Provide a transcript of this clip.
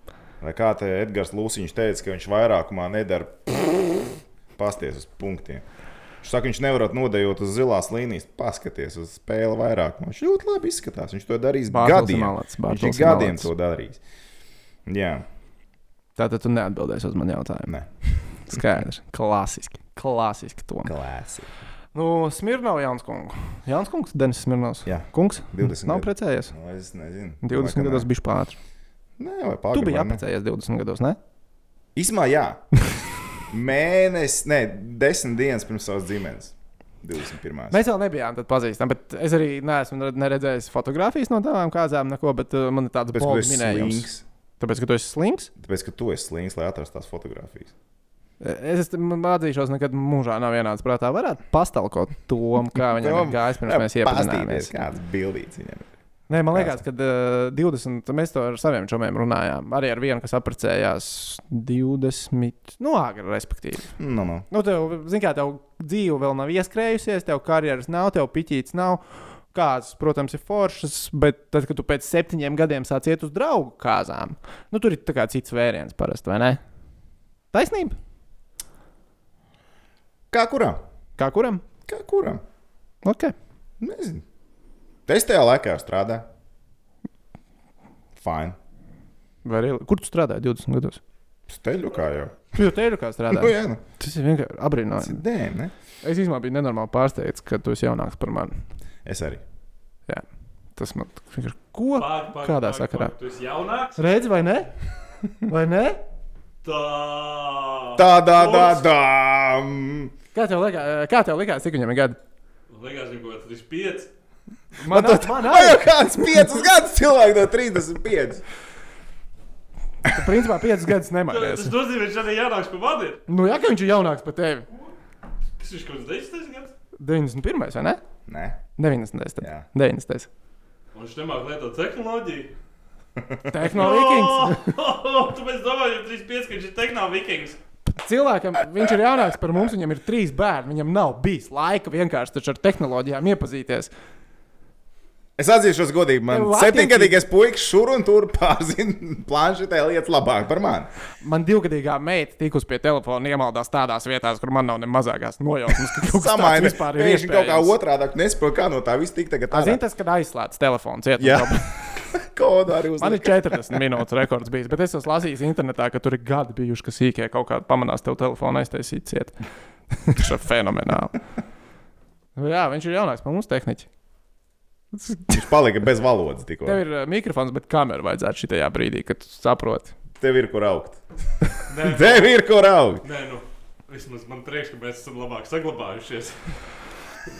Vai kā te Edgars Lūsiņš teica, ka viņš vairākumā nedara pasties uz punktiem. Viņš saka, viņš nevar nodejot uz zilās līnijas, paskaties uz spēli vairāk. Viņš ļoti labi izskatās. Viņš to darīs Bārtaļs ir gadiem. malāts, Viņš Bārtaļs ir ir gadiem malāts. to darījis. Jā, Tātad tu neatbildēsi uz manu jautājumu. nē, Skaidrs. Klasiski. Klasiski to. klāsi. Nu, Smirnovs, Jānis Kungs. Jānis Kungs, Denis Smirnovs. Jā. Kungs. 20 Nav gadu. precējies. Nu, es nezinu. 20 gados bija pāri. bija. Nē, vai Tu pārāk. biji apprecējies 20 gados, ne? Īsumā, jā. Mēnesis, nē, desmit dienas pirms savas dzimšanas. 21. Mēs vēl nebijām tad pazīstami, bet es arī neesmu red- neredzējis fotogrāfijas no tām kāzām, neko, bet uh, man ir tāds Tāpēc, ka tu bols esi minējums. slings. Tāpēc, ka tu esi slings, Tāpēc, ka tu esi slings, lai atrastu tās fotogrāfijas. E, Es es- man atzīšos, nekad mūžā nav ienācis prātā. Varētu pastalkot to, kā viņam ir gājis pirms mēs Pastāstīties, iepazināmies. kādas bildītas viņam ir. Nē, man liekas, ka uh, 20. Mēs to ar saviem čomiem runājām. Arī ar vienu, kas apprecējās 20. No agri, respektīvi. Nu, nu. Nu, tev, zini, kā tev dzīve vēl nav ieskrējusies, tev karjeras nav, tev piķīts nav. Kāds, protams, ir foršs, bet tad, kad tu pēc septiņiem gadiem sāc iet uz draugu kāzām, nu, tur ir tā kā cits vēriens parasti, vai ne? Taisnība? Kā kuram? Kā kuram? Kā kuram? Okay. Nezinu. Es tajā laikā strādāju. Fine. Vai arī, kur tu strādāji 20 gados? Steļu kā jau. Jo te ir kā Nu, strādājot. jā, nu. Tas ir vienkārši Tas apbrīnojami. ir dēļ, ne? Es īstenībā biju nenormāli pārsteigts, ka tu esi jaunāks par mani. Es arī. Tas man vienkārši ko? Pār, pār, Kādā sakarā? Tu esi jaunāks? Redzi, vai ne? Vai ne? Tā. Tā, tā, tā, Ups. tā. Kā tev, likā, kā tev likās, cik viņam ir gadi? Likās, ka kaut kas 35. Man liekas, man Vai jau arī. kāds 5 gadus cilvēks no 35? Tu principā 5 gadus Tas nemainījies. nozīmē, ka viņš arī jaunāks par mani. ir. Nu, jā, ka viņš ir jaunāks par tevi. Kas viņš kaut kāds 10 gads? 91. vai ne? Nē. 90. tad. Jā. 90. Un viņš nemāk lietot tehnoloģiju. Tehnoloģis. Tāpēc domāju, ka 35 ka viņš ir tehnoloģis. Cilvēkam viņš ir jaunāks par mums, viņam ir trīs bērni. Viņam nav bijis laika vienkārši taču ar tehnoloģijām iepazīties. Es atzīšos godīgi, man Tev attiecīgi- septiņgadīgais puisis šur un tur pārzina planšetē lietas labāk par mani. Man divgadīgā meita tikus pie telefona iemaldās tādās vietās, kur man nav ne mazākās nojausmas, ka kaut kas tāds Samaini, vispār ir viņš kaut kā iespējams. otrādi nesaprot, kā no tā viss tika tagad Zini, tāds. tas, kad aizslēdz telefons, iet uz Jā, dabu. kodu arī Man ir uzmanīgi. 40 minūtes rekords bijis, bet es esmu lasījis internetā, ka tur ir gadi bijuši, ka sīkē kaut kādā pamanās tev telefonu aiztaisīt ciet. Tas ir fenomenāli. Nu Jā, viņš ir jaunāks par mums tehniķi. Viņš palika bez valodas tikko. Tev ir uh, mikrofons, bet kamera vajadzētu šajā brīdī, kad tu saproti. Tev ir kur augt. Nē, Tev ir kur augt. nē, nu. Vismaz man prieks, ka mēs esam labāk saglabājušies.